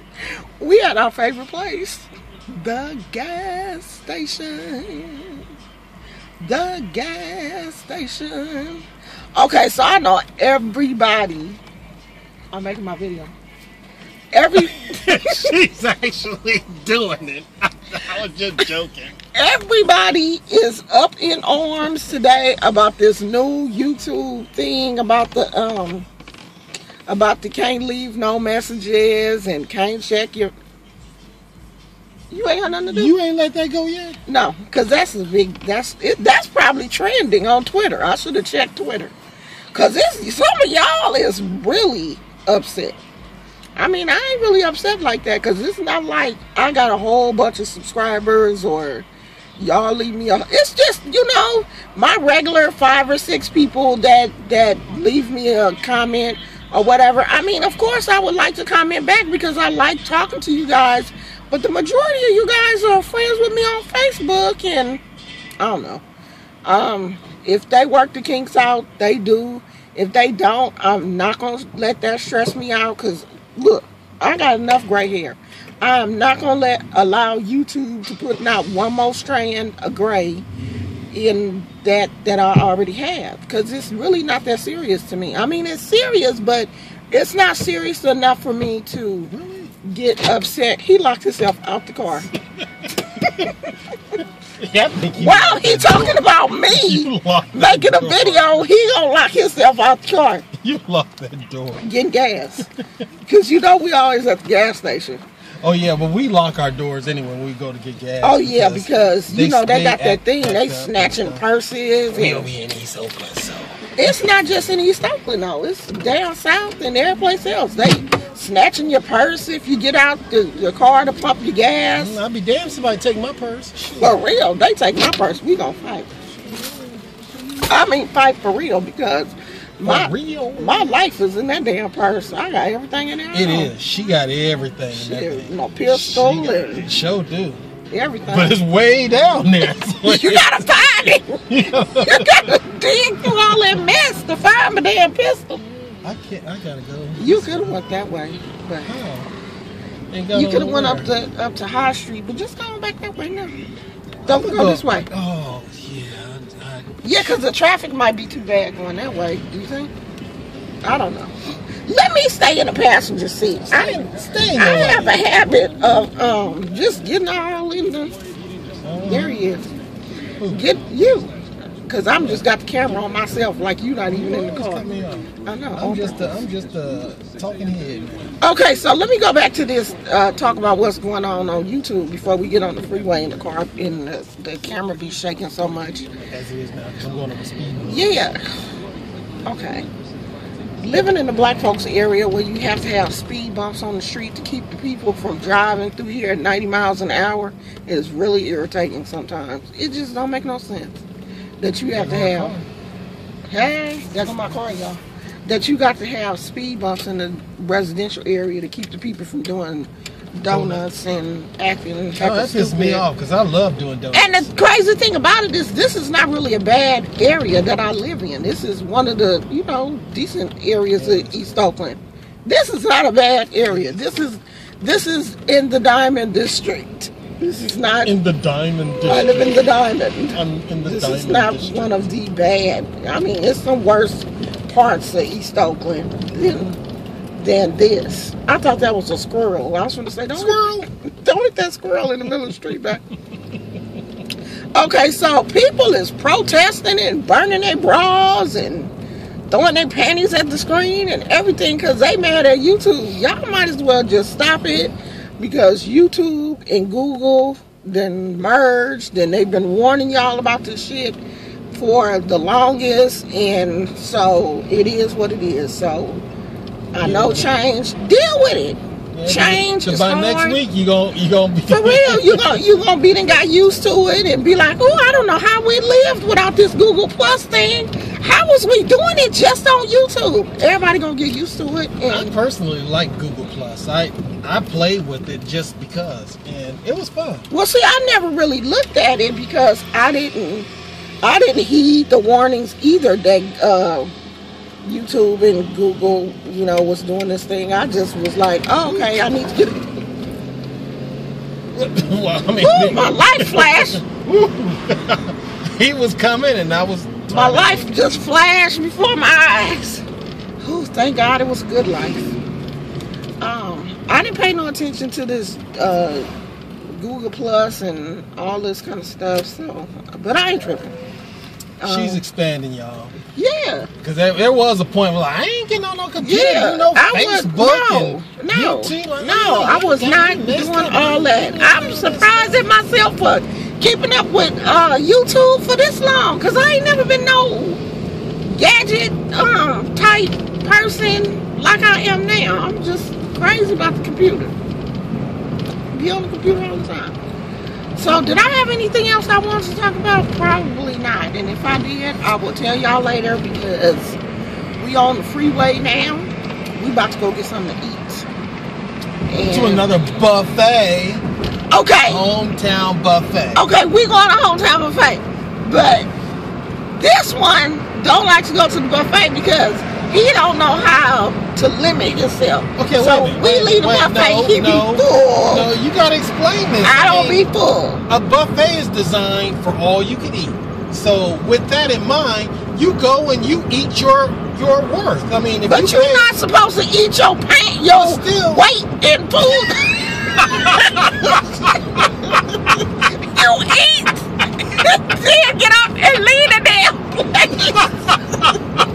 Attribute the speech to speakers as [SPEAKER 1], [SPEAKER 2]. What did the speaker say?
[SPEAKER 1] we at our favorite place, the gas station. The gas station. Okay, so I know everybody. I'm making my video. Every
[SPEAKER 2] She's actually doing it. I was just joking.
[SPEAKER 1] everybody is up in arms today about this new YouTube thing about the um about the can't leave no messages and can't check your. You ain't got nothing to do.
[SPEAKER 2] You ain't let that go yet?
[SPEAKER 1] No, because that's a big. That's it, that's probably trending on Twitter. I should have checked Twitter, because some of y'all is really upset. I mean, I ain't really upset like that because it's not like I got a whole bunch of subscribers or y'all leave me. A, it's just you know my regular five or six people that that leave me a comment or whatever. I mean, of course, I would like to comment back because I like talking to you guys. But the majority of you guys are friends with me on Facebook, and I don't know. Um, if they work the kinks out, they do. If they don't, I'm not gonna let that stress me out. Cause look, I got enough gray hair. I am not gonna let allow YouTube to put not one more strand of gray in that that I already have. Cause it's really not that serious to me. I mean, it's serious, but it's not serious enough for me to get upset. He locked himself out the car.
[SPEAKER 2] Yeah, I think you
[SPEAKER 1] While he talking about me
[SPEAKER 2] You locked that
[SPEAKER 1] making a
[SPEAKER 2] door.
[SPEAKER 1] video, he gonna lock himself out the car
[SPEAKER 2] You locked that door.
[SPEAKER 1] getting gas. Cause you know we always at the gas station.
[SPEAKER 2] Oh yeah, but we lock our doors anyway when we go to get gas.
[SPEAKER 1] Oh yeah, because you know they got that thing. They snatching purses.
[SPEAKER 2] We'll be in East Oakland, so
[SPEAKER 1] it's not just in East Oakland though. It's down south and every place else. They snatching your purse if you get out the, the car to pump your gas.
[SPEAKER 2] Mm, I'll be damned if somebody take my purse.
[SPEAKER 1] For real, they take my purse. We gonna fight. I mean, fight for real because my
[SPEAKER 2] real?
[SPEAKER 1] my life is in that damn purse. I got everything in there.
[SPEAKER 2] It is. She got everything. in
[SPEAKER 1] you know, pistol
[SPEAKER 2] She got-
[SPEAKER 1] and
[SPEAKER 2] Sure do.
[SPEAKER 1] everything.
[SPEAKER 2] But it's way down there.
[SPEAKER 1] you gotta find it. you gotta dig through all that mess to find my damn pistol.
[SPEAKER 2] I can't. I gotta go.
[SPEAKER 1] You could have went that way, but
[SPEAKER 2] Oh.
[SPEAKER 1] You could have went up to up to High Street. But just go back that way now. Don't
[SPEAKER 2] I'ma
[SPEAKER 1] go this way.
[SPEAKER 2] Oh yeah.
[SPEAKER 1] Yeah, because the traffic might be too bad going that way. Do you think? I don't know. Let me stay in the passenger seat. I,
[SPEAKER 2] I, stay
[SPEAKER 1] I have
[SPEAKER 2] way.
[SPEAKER 1] a habit of um just getting all in the.
[SPEAKER 2] Oh.
[SPEAKER 1] There he is. Get you, because I'm just got the camera on myself, like you not even in the car.
[SPEAKER 2] cut me off.
[SPEAKER 1] I know.
[SPEAKER 2] I'm just a, I'm just a talking head. Man.
[SPEAKER 1] Okay, so let me go back to this. Uh, talk about what's going on on YouTube before we get on the freeway in the car and the, the camera be shaking so much.
[SPEAKER 2] As it is now, 'cause I'm going over speed.
[SPEAKER 1] Yeah. Okay. Living in the black folks area where you have to have speed bumps on the street to keep the people from driving through here at 90 miles an hour is really irritating sometimes. It just don't make no sense that you have to have. Hey, there go my car, y'all. That you got to have speed bumps in the residential area to keep the people from doing donuts and acting
[SPEAKER 2] Oh, that pisses me off because I love doing donuts.
[SPEAKER 1] And the crazy thing about it is, this is not really a bad area that I live in. This is one of the, you know, decent areas of East Oakland. This is not a bad area. This is, this is in the Dimond District. This is not.
[SPEAKER 2] in the diamond
[SPEAKER 1] I live in the Dimond.
[SPEAKER 2] I'm in the
[SPEAKER 1] This
[SPEAKER 2] diamond
[SPEAKER 1] is not
[SPEAKER 2] district.
[SPEAKER 1] one of the bad. I mean, it's some worse parts of East Oakland than, than this. I thought that was a squirrel. I was going to say, don't
[SPEAKER 2] Squirrel.
[SPEAKER 1] don't hit that squirrel in the middle of the street back. Okay, so people is protesting and burning their bras and throwing their panties at the screen and everything because they mad at YouTube. Y'all might as well just stop it because YouTube and Google then merged and they've been warning y'all about this shit for the longest and so it is what it is. So I know change. Deal with it.
[SPEAKER 2] Yeah,
[SPEAKER 1] change
[SPEAKER 2] so by
[SPEAKER 1] hard.
[SPEAKER 2] next week you gon' you gonna be
[SPEAKER 1] For real, you gonna you gonna be then got used to it and be like, oh, I don't know how we lived without this Google Plus thing. How was we doing it just on YouTube? Everybody gonna get used to it.
[SPEAKER 2] I personally like Google Plus. I I played with it just because, and it was fun.
[SPEAKER 1] well, see, I never really looked at it because I didn't I didn't heed the warnings either that uh, YouTube and Google, you know, was doing this thing, I just was like, oh, okay, I need to get
[SPEAKER 2] well, I mean,
[SPEAKER 1] Ooh, my life flash.
[SPEAKER 2] he was coming, and I was.
[SPEAKER 1] My life just flashed before my eyes. Ooh, thank God it was a good life. Um, I didn't pay no attention to this uh, Google Plus and all this kind of stuff, so but I ain't tripping.
[SPEAKER 2] She's
[SPEAKER 1] Um,
[SPEAKER 2] expanding, y'all.
[SPEAKER 1] yeah,
[SPEAKER 2] Because there, there was a point where like, I ain't getting on no computer,
[SPEAKER 1] yeah.
[SPEAKER 2] you know,
[SPEAKER 1] I was
[SPEAKER 2] Facebook
[SPEAKER 1] no,
[SPEAKER 2] and
[SPEAKER 1] no,
[SPEAKER 2] YouTube. Like,
[SPEAKER 1] no. I was not doing all that. I'm surprised at myself for keeping up with uh, YouTube for this long, cause I ain't never been no gadget um, type person like I am now. I'm just crazy about the computer. Be on the computer all the time. So, did I have anything else I wanted to talk about? Probably not. And if I did, I will tell y'all later because we on the freeway now. We about to go get something to eat. And,
[SPEAKER 2] To another buffet,
[SPEAKER 1] Okay.
[SPEAKER 2] hometown buffet.
[SPEAKER 1] Okay, we going to hometown buffet. But this one don't like to go to the buffet because he don't know how to limit himself.
[SPEAKER 2] Okay,
[SPEAKER 1] so
[SPEAKER 2] wait
[SPEAKER 1] we
[SPEAKER 2] wait,
[SPEAKER 1] leave the
[SPEAKER 2] wait,
[SPEAKER 1] buffet,
[SPEAKER 2] no,
[SPEAKER 1] he
[SPEAKER 2] no,
[SPEAKER 1] be full.
[SPEAKER 2] No, you gotta explain this.
[SPEAKER 1] I don't
[SPEAKER 2] mean,
[SPEAKER 1] be full.
[SPEAKER 2] A buffet is designed for all you can eat. So with that in mind, you go and you eat your your worth. I mean, if
[SPEAKER 1] But
[SPEAKER 2] you
[SPEAKER 1] you're
[SPEAKER 2] pay-
[SPEAKER 1] not supposed to eat your paint, your
[SPEAKER 2] still-
[SPEAKER 1] weight in food. you eat, then get up and leave the damn place.